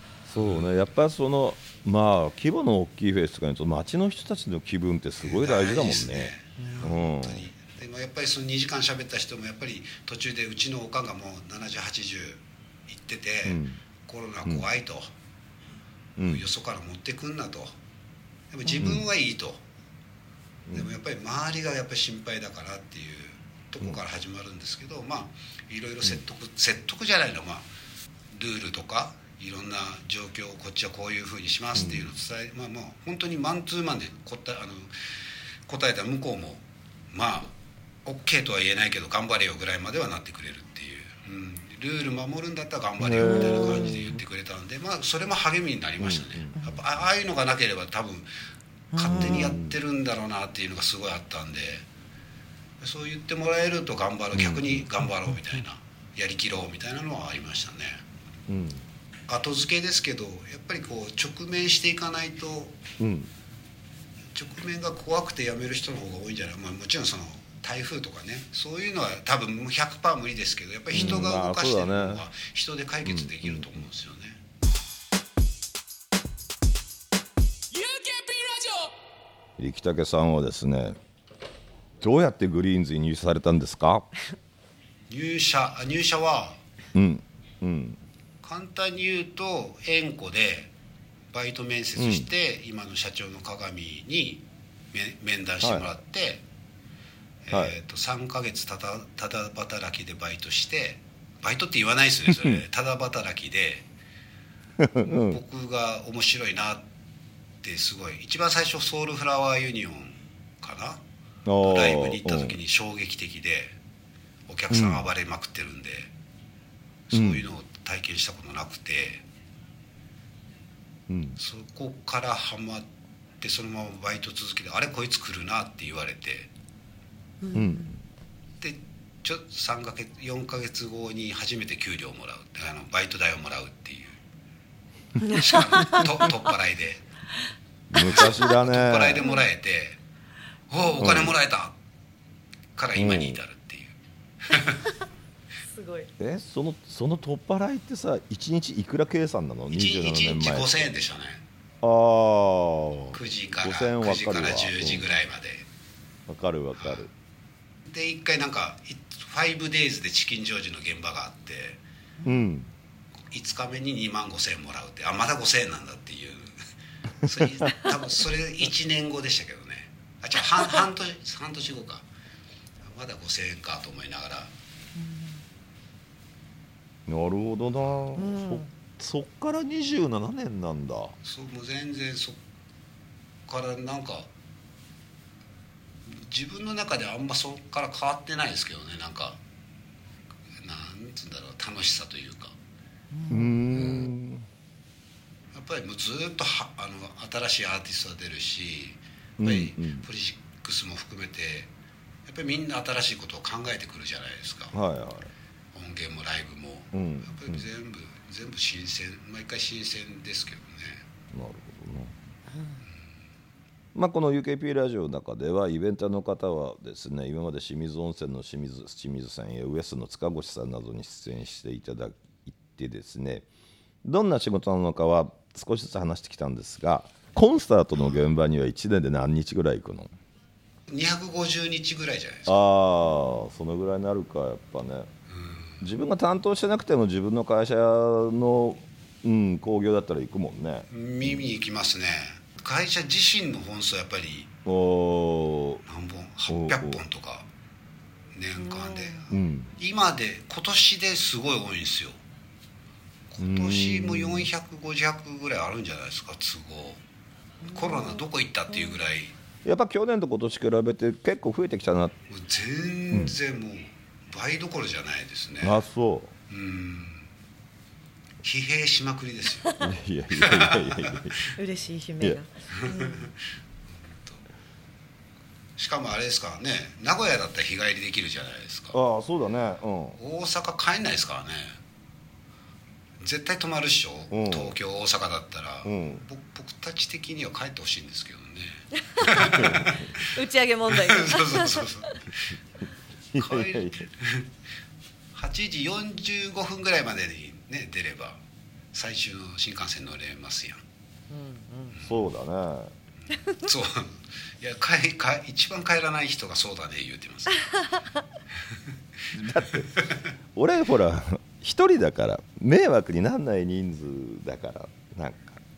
そうね。やっぱそのまあ規模の大きいフェスとかにと町の人たちの気分ってすごい大事だもん大事ですね。うん。本当に。でもやっぱりその2時間喋った人もやっぱり途中でうちのおかんがもう7080行ってて、うん。コロナ怖いと、うん。よそから持ってくんなとでも自分はいいと、でもやっぱり周りがやっぱり心配だからっていうとこから始まるんですけど、まあいろいろ説得、説得じゃないの。まあルールとかいろんな状況をこっちはこういうふうにしますっていうのを伝え、まあまあ本当にマンツーマンで答えあの答えた向こうもまあ OK とは言えないけど頑張れよぐらいまではなってくれるっていう、うん、ルール守るんだったら頑張れよみたいな感じで言ってくれたんでまあそれも励みになりましたね、やっぱあああいうのがなければ多分勝手にやってるんだろうなっていうのがすごいあったんでそう言ってもらえると頑張る逆に頑張ろうみたいなやりきろうみたいなのはありましたね。うん。後付けですけどやっぱりこう直面していかないとうん。直面が怖くて辞める人の方が多いんじゃない、まあ、もちろんその台風とかねそういうのは多分もう100%無理ですけどやっぱり人が動かしてるのは人で解決できると思うんですよね。力武さんはですねどうやってグリーンズに入社されたんですか？入社あ入社は？うんうん。簡単に言うと縁故でバイト面接して、今の社長の鏡にめ面談してもらって、はいえー、と3ヶ月ただただ働きでバイトしてバイトって言わないですよね それただ働きで僕が面白いなってすごい。一番最初ソウルフラワーユニオンかな？ライブに行った時に衝撃的でお客さん暴れまくってるんで、そういうのを体験したことなくて、うん。そこからハマってそのままバイト続けて「あれこいつ来るな」って言われてうん。でちょ3ヶ月4ヶ月後に初めて給料をもらうあのバイト代をもらうっていう。しかもと取っ払いで。昔だ取っ払いでねもらえて「おおお金もらえた!」から今に至るっていう。すごい。えそのその取っ払いってさ1日いくら計算なの？1 27年日前5000円でしたね。ああ9時から5000円わ9時からかるわ10時ぐらいまで、わかるわかるで一回なんか 5days でチキンジョージの現場があってうん。5日目に2万5000円もらうってあまだ5000円なんだっていう。それ多分それ1年後でしたけどね。あ違う半半年半年後か。まだ5000円かと思いながら。なるほどな、ん。そそっから27年なんだ。そうもう全然そっからなんか自分の中であんまそっから変わってないですけどねなんかなんつうんだろう楽しさというか。うーん。やっぱりもうずっとはあの新しいアーティストが出るしやっぱりポリシックスも含めてやっぱりみんな新しいことを考えてくるじゃないですか。はいはい。音源もライブも、うん。やっぱり全部、全部新鮮毎回新鮮ですけどね。なるほど。な、まあ、この UKP ラジオの中ではイベンターの方はですね今まで清水温泉の清水清水さんやウエストの塚越さんなどに出演していただいてですねどんな仕事なのかは少しずつ話してきたんですがコンサートの現場には1年で何日ぐらい行くの？250日ぐらいじゃないですああかそのぐらいになるかやっぱね。自分が担当してなくても自分の会社の、うん、興行だったら行くもんね。見に行きますね会社自身の本数はやっぱり何本？800本とか年間で。うん。今で今年ですごい多いんですよ。今年も400500ぐらいあるんじゃないですか都合。コロナどこ行ったっていうぐらい。やっぱ去年と今年比べて結構増えてきたな。全然もう倍どころじゃないですね。あそうん疲弊しまくりですよ。ういやいやいやいやいや。嬉しい悲鳴が。しかもあれですからね名古屋だったら日帰りできるじゃないですか。ああそうだね。うん。大阪帰んないですからね。絶対泊まるっしょ、うん。東京大阪だったら、うん。ぼ僕たち的には帰ってほしいんですけどね。打ち上げ問題が そうそうそうそう。いやいやいや。8時45分ぐらいまでにね出れば最終の新幹線乗れますやん。そうだね。そう。いや帰帰一番帰らない人がそうだね言うてます。俺ほら一人だから迷惑になんない人数だからなんか。